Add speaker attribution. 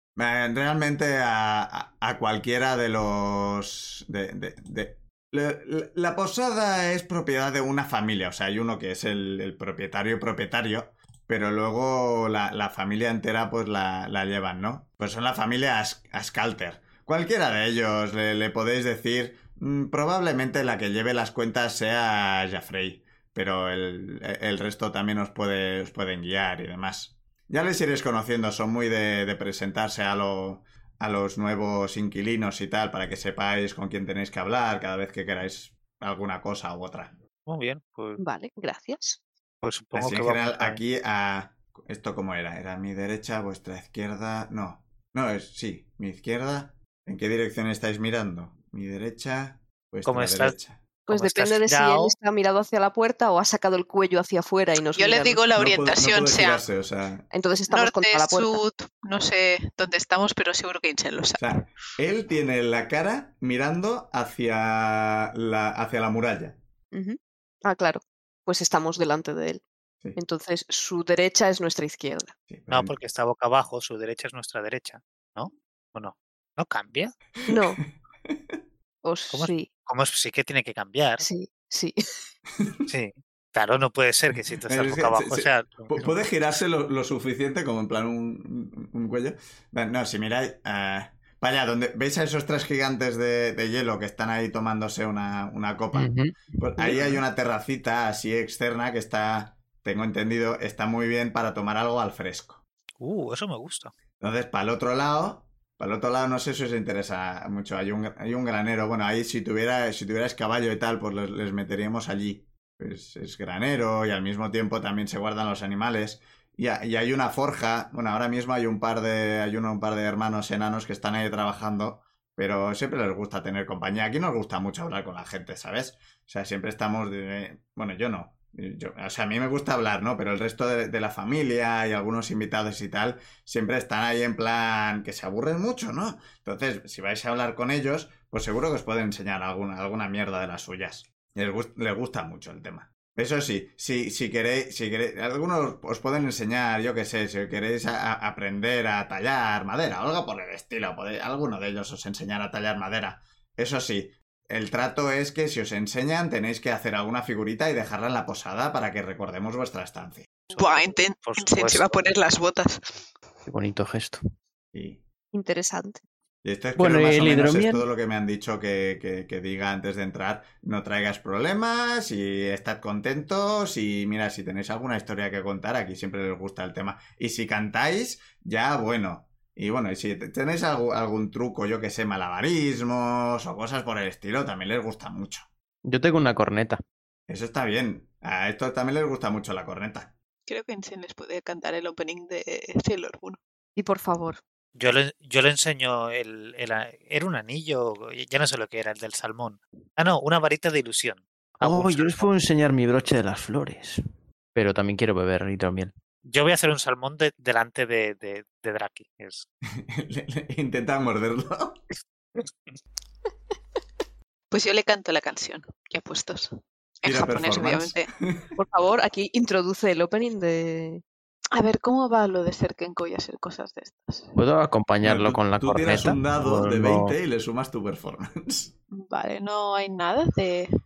Speaker 1: Eh, Realmente a, a- a cualquiera de los... de- de- de- Le- le- La posada es propiedad de una familia, o sea, hay uno que es el, el propietario propietario, pero luego la, la familia entera pues la, la llevan, ¿no? Pues son la familia As- Ascalter. Cualquiera de ellos le, le podéis decir, mm, probablemente la que lleve las cuentas sea Jaffrey, pero el, el resto también os, puede, os pueden guiar y demás. Ya les iréis conociendo, son muy de, de presentarse a, lo- a los nuevos inquilinos y tal, para que sepáis con quién tenéis que hablar cada vez que queráis alguna cosa u otra.
Speaker 2: Muy bien, pues,
Speaker 3: Vale, gracias.
Speaker 2: pues supongo
Speaker 1: Así
Speaker 2: que
Speaker 1: en
Speaker 2: vamos
Speaker 1: general,
Speaker 2: a-
Speaker 1: aquí a... ¿Esto cómo era? ¿Era mi derecha, vuestra izquierda? No. No, es... Sí, mi izquierda. ¿En qué dirección estáis mirando? Mi derecha, vuestra
Speaker 2: Como estás-
Speaker 1: derecha.
Speaker 3: Pues
Speaker 2: Como estás
Speaker 3: depende de si
Speaker 2: girao-
Speaker 3: él está mirado hacia la puerta o ha sacado el cuello hacia afuera y nos
Speaker 4: Yo les
Speaker 3: miran.
Speaker 4: digo la
Speaker 1: No puedo- no
Speaker 4: orientación,
Speaker 1: puedo
Speaker 4: sea
Speaker 1: girarse, o sea,
Speaker 3: Entonces estamos
Speaker 4: norte,
Speaker 3: contra la puerta.
Speaker 4: sud, no sé dónde estamos, pero seguro que Inchen lo
Speaker 1: o
Speaker 4: sabe.
Speaker 1: sea, él tiene la cara mirando hacia la, hacia la muralla.
Speaker 3: Ujú. Ah, claro. Pues estamos delante de él.
Speaker 1: Sí.
Speaker 3: Entonces su derecha es nuestra izquierda.
Speaker 1: Sí, pero
Speaker 2: No, porque está boca abajo, su derecha es nuestra derecha, ¿no? ¿O no? ¿No cambia?
Speaker 3: No. O
Speaker 2: ¿Cómo es?
Speaker 3: sí,
Speaker 2: Como es- sí que tiene que cambiar.
Speaker 3: sí, sí.
Speaker 2: Sí. Claro, no puede ser que si tú estás
Speaker 1: Es que
Speaker 2: boca abajo,
Speaker 1: se-
Speaker 2: o sea...
Speaker 1: Pu- Puede girarse lo, lo suficiente como en plan un, un- un cuello. Bueno, No, si miráis... ah, vaya, donde veis a esos tres gigantes de, de hielo que están ahí tomándose una, una copa. Pues ahí hay una terracita así externa que está, tengo entendido, está muy bien para tomar algo al fresco.
Speaker 2: Uh, eso me gusta.
Speaker 1: Entonces, para el otro lado, para el otro lado no sé si os interesa mucho, hay un, hay un granero, bueno, ahí si, tuviera, si tuvierais caballo y tal, pues les, les meteríamos allí. Pues es granero y al mismo tiempo también se guardan los animales. Y, ha- y hay una forja, bueno, ahora mismo hay un par de, hay uno- un par de hermanos enanos que están ahí trabajando, pero siempre les gusta tener compañía. Aquí nos gusta mucho hablar con la gente, ¿sabes? O sea, siempre estamos de... Bueno, yo no. Yo- o sea, a mí me gusta hablar, ¿no? Pero el resto de, de la familia y algunos invitados y tal, siempre están ahí en plan que se aburren mucho, ¿no? Entonces, si vais a hablar con ellos, pues seguro que os pueden enseñar alguna, alguna mierda de las suyas. Les, gust- les gusta mucho el tema. Eso sí, si, si queréis, si queréis, algunos os pueden enseñar, yo qué sé, si queréis a- a- aprender a tallar madera o algo por el estilo, podéis- alguno de ellos os enseñará a tallar madera. Eso sí, el trato es que si os enseñan tenéis que hacer alguna figurita y dejarla en la posada para que recordemos vuestra estancia.
Speaker 4: Buah, Inchen
Speaker 2: Por
Speaker 4: Inchen se va a
Speaker 2: supuesto.
Speaker 4: poner las botas.
Speaker 5: Qué bonito gesto.
Speaker 1: Y
Speaker 3: Interesante.
Speaker 1: Y esto es
Speaker 5: Bueno,
Speaker 1: creo,
Speaker 5: y
Speaker 1: más o
Speaker 5: el
Speaker 1: menos es
Speaker 5: hidromiel.
Speaker 1: todo lo que me han dicho que, que- que diga antes de entrar. No traigas problemas y estad contentos y mira, si tenéis alguna historia que contar, aquí siempre les gusta el tema. Y si cantáis, ya bueno. Y bueno, y si te- tenéis algo- algún truco, yo que sé, malabarismos o cosas por el estilo, también les gusta mucho.
Speaker 5: Yo tengo una corneta.
Speaker 1: Eso está bien. A esto también les gusta mucho la corneta.
Speaker 4: Creo que Inchen les puede cantar el opening de Sailor Moon.
Speaker 3: Y por favor,
Speaker 2: Yo le, yo le enseño el, el a- Era un anillo, ya no sé lo que era, el del salmón. Ah, no, una varita de ilusión. Ah,
Speaker 5: Oh,
Speaker 2: un
Speaker 5: yo les
Speaker 2: salmón.
Speaker 5: puedo enseñar mi broche de las flores. Pero también quiero beber hidromiel.
Speaker 2: Yo voy a hacer un salmón de- delante de, de, de Draki. Es,
Speaker 1: Le- le- Intenta morderlo.
Speaker 4: Pues yo le canto la canción, ya puestos. En
Speaker 1: Tira
Speaker 4: japonés,
Speaker 1: performance.
Speaker 4: obviamente.
Speaker 3: por favor, aquí introduce el opening de...
Speaker 4: A ver, ¿cómo va lo de ser Kenko y hacer cosas de estas?
Speaker 5: ¿Puedo acompañarlo
Speaker 1: Tú-
Speaker 5: con la
Speaker 1: tú
Speaker 5: corneta? pues
Speaker 1: tiras un dado
Speaker 5: ¿O
Speaker 1: de
Speaker 5: no?
Speaker 1: 20 y le sumas tu performance.
Speaker 4: Vale, no hay nada de